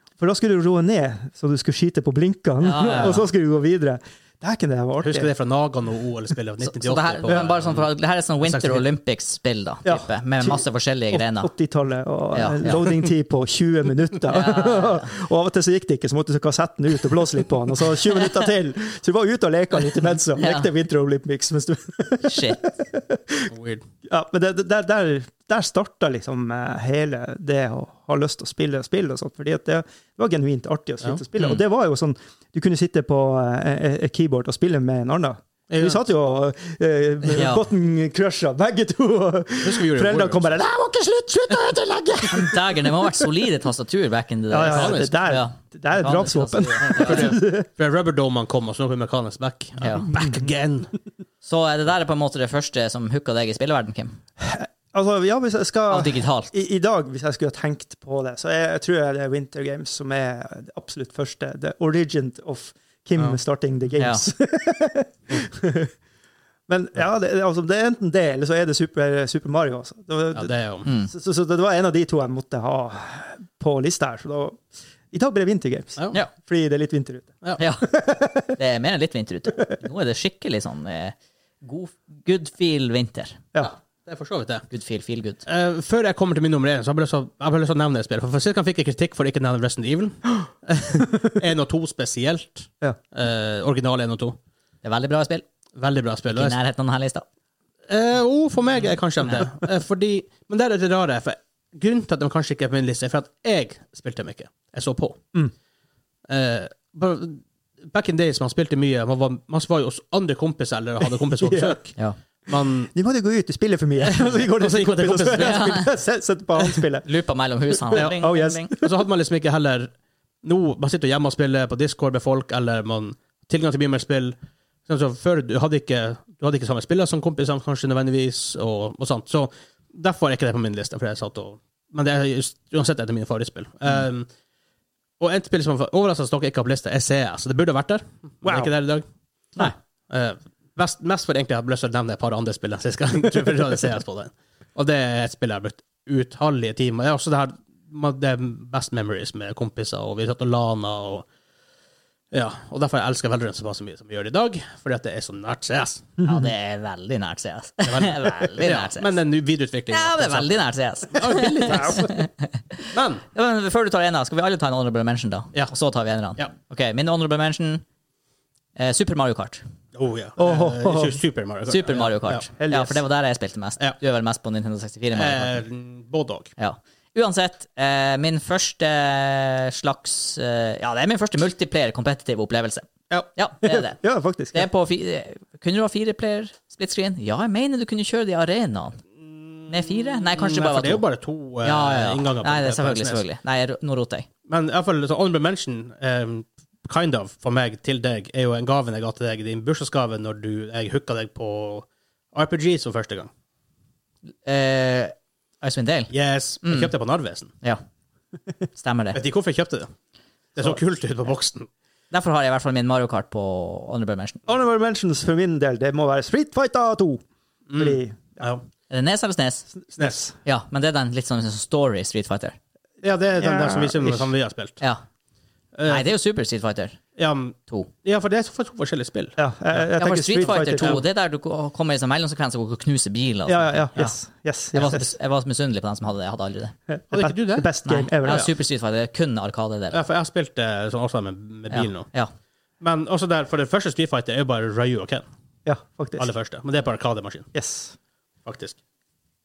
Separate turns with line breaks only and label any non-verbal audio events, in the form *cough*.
For da skulle du roe ned, så du skulle skyte på blinkene,
Ja, ja, ja.
*laughs* og så skulle du gå videre. Dæken, det her var
Jeg husker
artig.
det fra Nagano-OL-spillet av
Så, så det,
1998.
her,
på-
men bare sånn for, det her er sånn Winter
64.
Olympics-spill, da,
Ja.
type, med masse forskjellige grener.
80-tallet og
Ja,
eh,
ja.
loading tid på 20 minutter. *laughs* og av og til så gikk det ikke, så måtte du kassette den ut og blåse litt på den. Og så 20 minutter til! Så du var ute og leka litt imens og
Ja.
lekte Winter Olympics. Mens du,
Shit.
eh, Weird.
ja, men det, det- der, der, der starta liksom eh, hele det å ha lyst til å spille spill og sånt. fordi at det, det var genuint artig å sitte og spille. Og det var jo sånn Du kunne sitte på eh, et keyboard og spille med en annen. Vi satt jo og eh,
Ja.
button crusha begge to. og
Husker vi gjorde
Foreldrene kom bare
Warriors.
'Det må ikke slutt! Slutt å ødelegge!'
Dægen, det må ha vært solide tastatur back in the
Ja, ja, altså.
days.
det der,
Ja.
det der er drapsvåpen.
For Rubberdomene kom, og så noe Mechanics Back.
Ja.
Back again!
*laughs* Så er det der på en måte det første som hooka deg i spilleverden, Kim?
Altså, ja, hvis jeg
Av
skal
digitalt?
i, I dag, hvis jeg skulle ha tenkt på det, så jeg, jeg tror jeg det er Winter Games som er det absolutt første. The origin of Kim
Ja.
starting the games. *laughs* Men ja, det, det- altså, det er enten det, eller så er det Super, Super Mario. Altså. Det, var-
Ja, det er jo
Mm.
så, så, så det var en av de to jeg måtte ha på lista her. Så da, i dag blir det Winter Games,
Ja.
Ja.
fordi det er litt vinter ute.
Ja. Det er mer enn litt vinter ute. Nå er det skikkelig sånn eh, god, good feel vinter.
Ja.
Det er for så vidt det.
Good feel, feel good.
Eh, før jeg kommer til min nummer én, så har jeg bare lyst til å- jeg har bare lyst til å nevne et spill. For, for Sist gang fikk jeg kritikk for ikke å nevne Resident
*gasps*
Evil. *laughs* Én og to spesielt.
Ja.
Eh, original én og to.
Det er veldig bra spill.
Veldig bra spill.
Ikke i nærheten av denne lista.
Eh, oh, for meg er kanskje de det. Eh, fordi, men der er det rare. For grunnen til at de kanskje ikke er på min liste, er for at jeg spilte dem ikke. Jeg så på. Eh, bare- back in days, man spilte mye. Man var, man var jo hos andre kompiser eller hadde kompiser på besøk.
Ja.
Man
Nå må du gå ut, du spiller *laughs* for mye. Og så går du
Og så
til
går det til
kompisen og spiller-
kompisen.
spiller- Sett på han spille.
Loopa mellom husene.
Ja.
Bling,
Oh, yes.
bling.
*laughs* Og så hadde man liksom ikke heller Nå, man sitter jo hjemme og spiller på Discord med folk, eller man tilgang til mye mer spill. Sånn som før, du hadde ikke, du hadde ikke samme spiller som kompisene, kanskje nødvendigvis, og, og sånt. Så derfor er ikke det på min liste, for jeg satt og Men det er just, uansett et av mine favorittspill. Um, og et spill som overraskende nok ikke har på lista, er CS. Så det burde vært der. Men det er
Wow.
ikke der i dag.
Nei.
Eh, mest, mest for egentlig jeg har lyst til å nevne et par andre spill enn sist *laughs* gang. Tror jeg det ser jeg på den. Og det er et spill jeg har brukt utallige timer. Det er også det her man- det er best memories med kompiser, og vi satt og lana og Ja. Og derfor jeg elsker Veldrun såpass mye som vi gjør i dag, fordi at det er så nært CS.
Ja, det er veldig nært CS. *laughs* veldig
Ja,
nært CS.
men den videreutviklingen
Ja, det er veldig nært CS. *laughs*
Men
Ja, men før du tar ena, skal vi alle ta en honorable mention, da?
Ja.
Og så tar vi enerne?
Ja.
Ok, min honorable mention eh, Super Mario Kart.
oh, ja.
Åh, åh, åh.
Eh, Super Mario Kart.
Super Mario Kart.
hell
Ja,
yes.
for det var der jeg spilte mest.
Ja.
Du er vel mest på Nintendo 64? Mario Kart.
Eh, Både og.
Ja. Uansett, eh, min første slags eh, Ja, det er min første multiplayer competitive opplevelse.
Ja.
det
*laughs*
er det.
Ja, faktisk.
Det er på fi kunne du ha fire player split screen? Ja, jeg mener du kunne kjøre det i arenaen. Nei, fire? Nei, kanskje
Mm, Nei,
bare var
for det er jo
to.
bare to eh,
Ja, ja, ja.
innganger. på-
Nei, det er
på E
selvfølgelig,
SNES.
selvfølgelig. Nei, jeg ro- nå roter jeg.
Men i hvert fall, så honorable mention, um, kind of, for meg, til deg, er jo en gaven jeg ga til deg, din bursdagsgave, når du, jeg hooka deg på RPGs for første gang.
Eh, Icewind Dale?
Yes. Jeg kjøpte det på Narvesen. *laughs*
Ja. Stemmer det.
Vet ikke hvorfor jeg kjøpte det. Det så kult ut på boksen.
Derfor har jeg i hvert fall min Mario Kart på honorable mention. Mm.
Honorable mentions for min del, det må være Street Fighter 2. Fordi
Ja.
Er det Eh, Nes eller Snes?
SNES.
Ja, men det er den litt sånn sånn story Street Fighter.
Ja, det er den
Ja,
der som viser
ish.
som vi har spilt.
Ja.
Eh,
Nei, det er jo Super Street Fighter
ja, men-
2.
ja, for det er for to forskjellige spill.
Ja, jeg, jeg,
Ja, for
tenker
Street Fighter 2,
2.
det er der du ko- kommer i sånn mellomsekvens og går og knuser biler. og
Ja,
sånt.
ja, ja. Yes. yes,
Jeg var,
yes, yes.
jeg var så misunnelig på den som hadde det. Jeg hadde aldri det.
Hadde ikke du det?
The best
Nei,
game
jeg
ever.
har
Ja.
Super Street Fighter, det er kun Arkade-del.
Ja, for jeg har spilt det sånn også med, med bil nå.
Ja.
Men også der, for det første Street Fighter er jo bare Ryu og Ken.
ja, faktisk.
Aller første. Men det er på Arkademaskin,
Yes.
faktisk.
Det,